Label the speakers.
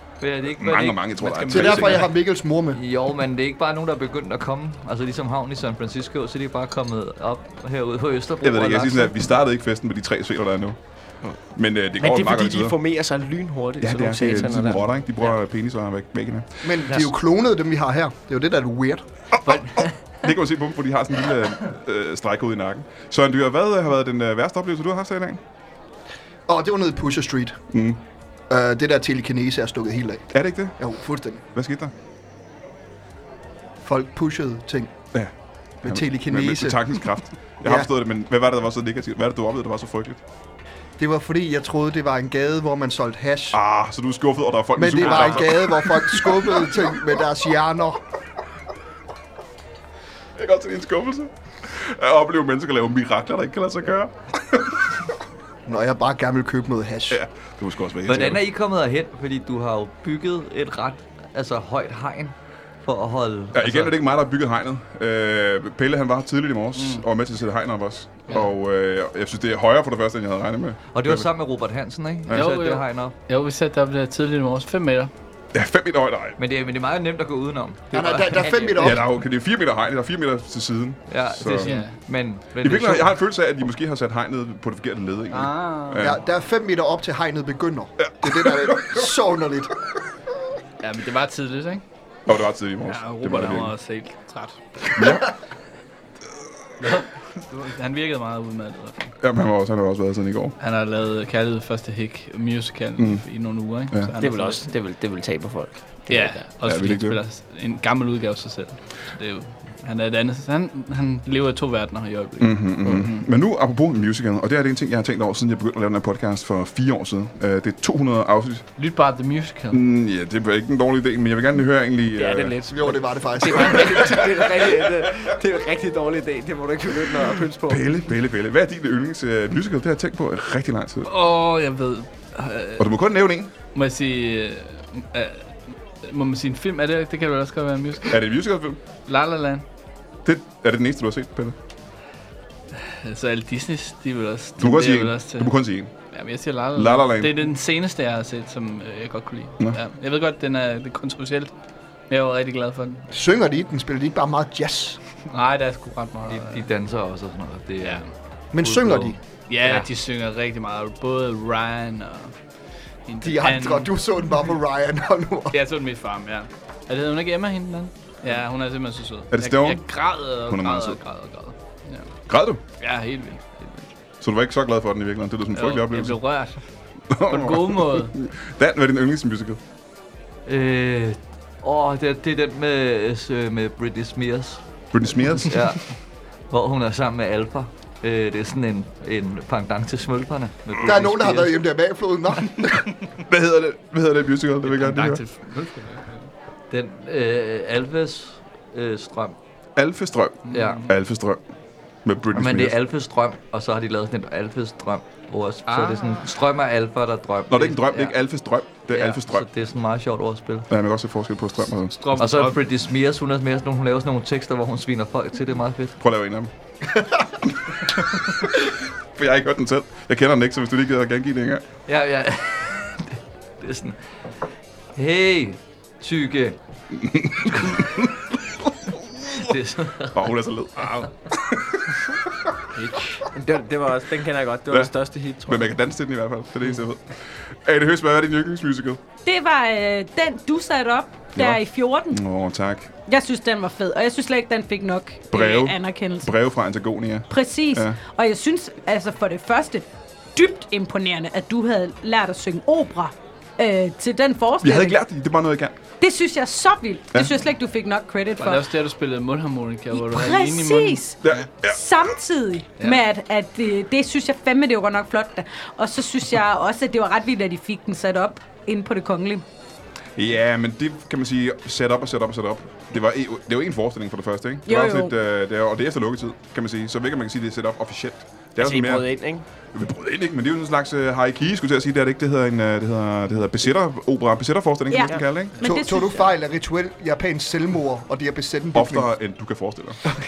Speaker 1: For er det ikke, var det
Speaker 2: mange,
Speaker 1: ikke,
Speaker 2: mange, jeg tror, der er.
Speaker 3: Det er derfor, jeg har Mikkels mor med.
Speaker 1: Jo, men det er ikke bare nogen, der er begyndt at komme. Altså ligesom havn i San Francisco, så de er bare kommet op herude på Østerbro.
Speaker 2: Jeg ved det ikke, jeg
Speaker 1: og
Speaker 2: siger sådan,
Speaker 1: lagt
Speaker 2: at vi startede ikke festen med de tre sæler, der er nu. Men øh, det
Speaker 4: Men
Speaker 2: går
Speaker 4: det
Speaker 2: det
Speaker 4: er
Speaker 2: meget
Speaker 4: fordi,
Speaker 2: godt
Speaker 4: de
Speaker 2: videre.
Speaker 4: formerer sig lynhurtigt,
Speaker 2: Ja,
Speaker 4: sådan
Speaker 2: det er, det
Speaker 4: nogle
Speaker 2: er
Speaker 4: sataner
Speaker 2: ligesom
Speaker 4: der.
Speaker 2: rotter, ikke? De bruger ja. penis og væk, væggene.
Speaker 3: Men de er jo klonede, dem vi har her. Det er jo det, der er weird.
Speaker 2: Det kan man se på dem, for de har sådan en lille øh, stræk ud i nakken. Søren Dyr, hvad øh, har været den øh, værste oplevelse, du har haft her i dag?
Speaker 3: Og det var nede i Pusher Street.
Speaker 2: Mm.
Speaker 3: Uh, det der telekinese er stukket helt af.
Speaker 2: Er det ikke det?
Speaker 3: Jo, fuldstændig.
Speaker 2: Hvad skete der?
Speaker 3: Folk pushede ting
Speaker 2: Ja.
Speaker 3: med
Speaker 2: Med, med,
Speaker 3: telekinese.
Speaker 2: med tankens kraft. Jeg har
Speaker 3: Ja.
Speaker 2: forstået det, men hvad var det, der var så negativt? Hvad er det, du oplevede, der var så frygteligt?
Speaker 3: Det var fordi, jeg troede, det var en gade, hvor man solgte hash.
Speaker 2: Ah, så du er skuffet, og der er folk
Speaker 3: Men det var en
Speaker 2: superkræfter.
Speaker 3: gade, hvor folk skubbede ting med deres hjerner.
Speaker 2: Jeg kan godt se din skuffelse. At opleve mennesker lave mirakler, der ikke kan lade sig gøre.
Speaker 3: Når jeg bare gerne vil købe noget hash.
Speaker 2: Ja, det måske også være
Speaker 1: ud. Hvordan er
Speaker 2: irriterende.
Speaker 1: I kommet herhen? Fordi du har jo bygget et ret altså, højt hegn for at holde... altså,
Speaker 2: Ja, igen er det ikke mig, der har bygget hegnet. Øh, Pelle, han var her tidligt i morges, mm. og var med til at sætte hegn op også. Ja. Og øh, jeg synes, det er højere for det første, end jeg havde regnet med.
Speaker 1: Og det var sammen med Robert Hansen, ikke? Ja.
Speaker 5: Jo,
Speaker 1: Jo, det
Speaker 5: jo.
Speaker 1: hegn op.
Speaker 5: Jo, vi satte op der tidligt i morges. 5 meter.
Speaker 2: Ja, 5 meter højt hegn.
Speaker 1: Men det, er, men det er meget nemt at gå udenom. Det
Speaker 3: Ja,
Speaker 1: er
Speaker 3: nej,
Speaker 1: bare-
Speaker 3: der, der er fem meter op.
Speaker 2: Ja, der er jo, okay, det er 4 meter hegn, der er 4 meter til siden.
Speaker 1: Ja,
Speaker 2: Så-
Speaker 1: det er sådan,
Speaker 5: Ja.
Speaker 1: men... men
Speaker 2: I virkeligheden,
Speaker 1: det-
Speaker 2: jeg har en følelse af, at de måske har sat hegnet på det forkerte led, egentlig.
Speaker 5: Ah.
Speaker 3: Ja, der er 5 meter op til hegnet begynder. Det er det, der er så underligt.
Speaker 5: Ja, men det var tidligt, ikke?
Speaker 2: Og det var ret tidligt i morges.
Speaker 5: Ja,
Speaker 2: det var
Speaker 5: Robert
Speaker 2: det
Speaker 5: han var
Speaker 2: virkelig.
Speaker 5: også helt træt. Ja. han virkede meget udmattet. i hvert fald.
Speaker 2: Jamen, han, var også, han har også været sådan i går.
Speaker 5: Han har lavet Kærlighed Første Hik musical mm. i nogle uger, ikke?
Speaker 2: Ja.
Speaker 5: han
Speaker 4: Det
Speaker 5: er
Speaker 4: vil
Speaker 5: sådan-
Speaker 4: også det vil, det vil tage på folk. Det
Speaker 5: Ja,
Speaker 4: vil det.
Speaker 5: også
Speaker 2: Ja,
Speaker 5: fordi
Speaker 2: vil
Speaker 5: han
Speaker 2: det ikke
Speaker 5: spiller en gammel udgave af sig selv. Så det er jo, han er et andet. Han, han lever i to verdener i øjeblikket. Mm.
Speaker 2: Men nu, apropos musical, og det her det er en ting, jeg har tænkt over, siden jeg begyndte at lave den her podcast for fire år siden. Øh, det er 200 afsnit.
Speaker 5: Lyt bare The Musical.
Speaker 2: Mm, ja, det var ikke en dårlig idé, men jeg vil gerne lige høre egentlig...
Speaker 4: Det er
Speaker 2: øh,
Speaker 4: det lidt.
Speaker 3: Jo, det var det faktisk.
Speaker 4: Det er, en rigtig, det, er en rigtig, det, det er en rigtig dårlig idé. Det må du ikke begynde at pynse på.
Speaker 2: Pelle, Pelle, Pelle. Hvad er din yndlings øh, musical? Det har jeg tænkt på i rigtig lang tid.
Speaker 5: Åh, oh, jeg ved.
Speaker 2: Og du må kun nævne en.
Speaker 5: Må jeg sige... Øh, øh, må man sige en film? Er det, det kan vel også godt være en musical.
Speaker 2: Er det en musicalfilm?
Speaker 5: La La Land.
Speaker 2: Det, er det den eneste, du har set, Pelle?
Speaker 5: Altså alle Disney's, de vil også...
Speaker 2: Du må, kun
Speaker 5: tenderer
Speaker 2: sige
Speaker 5: vel
Speaker 2: en.
Speaker 5: også til.
Speaker 2: du må kun sige en.
Speaker 5: Jamen, jeg siger La La,
Speaker 2: La La Land.
Speaker 5: Det er den seneste, jeg har set, som øh, jeg godt kunne lide.
Speaker 2: Nå.
Speaker 5: Ja. Jeg ved godt, den er, det er kontroversielt. Men jeg var rigtig glad for den.
Speaker 3: Synger de ikke? Den spiller de ikke bare meget jazz?
Speaker 5: Nej, der er sgu ret meget.
Speaker 1: De, de danser også og sådan noget. Det er...
Speaker 3: Men synger de?
Speaker 5: Ja,
Speaker 1: Ja.
Speaker 5: ja, de synger rigtig meget. Både Ryan og...
Speaker 3: De andre. Du så den bare på Ryan, og nu
Speaker 5: Jeg så den mit farm, ja. Er det hedder hun ikke Emma, hende den anden? Ja, hun er simpelthen så sød.
Speaker 2: det Stone?
Speaker 5: Jeg, jeg græd og
Speaker 2: Hun er meget
Speaker 5: græd og
Speaker 2: sød.
Speaker 5: græd og græd.
Speaker 2: Græd du?
Speaker 5: Ja, helt vildt. Helt vildt.
Speaker 2: Så du var ikke så glad for den i virkeligheden. Det lyder som en frygtelig
Speaker 5: Jo, jeg
Speaker 2: oplevelse.
Speaker 5: blev rørt. På den gode måde.
Speaker 2: Dan, hvad er din yndlingsmusical?
Speaker 1: Øh, åh, det, er- det er den med, øh, med Britney Spears.
Speaker 2: Britney Spears?
Speaker 1: Ja. Hvor hun er sammen med Alfa. Øh, det er sådan en, en pendant til smølperne. med
Speaker 3: der er
Speaker 1: Britney
Speaker 3: nogen, der har
Speaker 1: Spears.
Speaker 3: været hjemme der bag floden. Nå,
Speaker 2: Hvad hedder det? Hvad hedder det musical? Det vil jeg gerne
Speaker 5: Tak
Speaker 2: lige høre.
Speaker 5: til
Speaker 1: Den øh, Alves øh, strøm.
Speaker 2: Alfestrøm.
Speaker 1: Ja.
Speaker 2: Alfestrøm. Med Mm. Britney
Speaker 1: Men det
Speaker 2: Spears.
Speaker 1: er Alfes drøm, og så har de lavet sådan en Alfes drøm. Ord. Så er det sådan, strøm er alfa, der er drøm.
Speaker 2: Nå, det er ikke en drøm. Det er ikke Alfes drøm. Det er Alfes drøm.
Speaker 1: Så det er sådan meget sjovt ordspil.
Speaker 2: Ja, man kan også se forskel på strøm og sådan.
Speaker 5: Drop,
Speaker 1: Og så er
Speaker 5: drop.
Speaker 1: Britney Spears, hun, er mere, sådan- hun laver sådan nogle tekster, hvor hun sviner folk til. Det er meget fedt.
Speaker 2: Prøv at lave en af dem. For jeg har ikke hørt den selv. Jeg kender den ikke, så hvis du lige gider at gengive den engang.
Speaker 1: Ja, ja. det er sådan... Hey, tykke. det er sådan...
Speaker 2: Åh, hun er så led. Au.
Speaker 4: Men Det, det var også, den kender jeg godt. Det var
Speaker 2: Ja.
Speaker 4: ja. det største hit, tror
Speaker 2: Men
Speaker 4: jeg.
Speaker 2: man kan danse til den i hvert fald. Det er det eneste, jeg ved. Ane Høst, hvad er din yndlingsmusical?
Speaker 6: Det var øh, den, du satte op der
Speaker 2: Nå.
Speaker 6: i 14.
Speaker 2: Åh, oh, tak.
Speaker 6: Jeg synes, den var fed, og jeg synes slet ikke, den fik nok øh,
Speaker 2: Breve.
Speaker 6: anerkendelse.
Speaker 2: Breve fra Antagonia.
Speaker 6: Præcis.
Speaker 2: Ja.
Speaker 6: Ja. Og jeg synes, altså for det første, dybt imponerende, at du havde lært at synge opera øh, til den
Speaker 2: Jeg
Speaker 6: forestilling.
Speaker 2: havde ikke lært det. Det er bare noget, jeg kan.
Speaker 6: Det synes jeg er så vildt. Ja.
Speaker 2: Ja.
Speaker 6: Det synes jeg slet ikke, du fik nok credit
Speaker 5: Og det
Speaker 6: for.
Speaker 5: er også der, du spillede mundharmonika, hvor du havde en i munden.
Speaker 6: Præcis.
Speaker 2: Ja, ja.
Speaker 6: Samtidig ja. med, at, at det, det synes jeg fandme, det var godt nok flot. Da. Og så synes jeg også, at det var ret vildt, at de fik den sat op inde på det kongelige.
Speaker 2: Ja, men det kan man sige, sæt op og sæt op og sæt op. Det var, e- det var en forestilling for det første, ikke? Det
Speaker 6: Jo,
Speaker 2: var også
Speaker 6: jo.
Speaker 2: Lidt, øh, det er, og det er efter lukketid, kan man sige. Så ikke, at man kan sige, det er sæt op officielt. Det er jo
Speaker 4: Altså, I
Speaker 2: sådan
Speaker 4: brød ind, ikke?
Speaker 2: Vi brød ind, ikke? Men det er jo sådan en slags øh, hierarki, skulle jeg til at sige. Det er det ikke. Det hedder en, øh, det hedder, det hedder besætter, opera, besætterforestilling,
Speaker 6: Ja.
Speaker 2: kan man kalde det, ikke?
Speaker 6: Men
Speaker 3: Tog,
Speaker 6: det
Speaker 3: tog du
Speaker 6: synes jeg-
Speaker 3: fejl af rituel japansk selvmord, og de har besat en bygning?
Speaker 2: Oftere, end du kan forestille dig.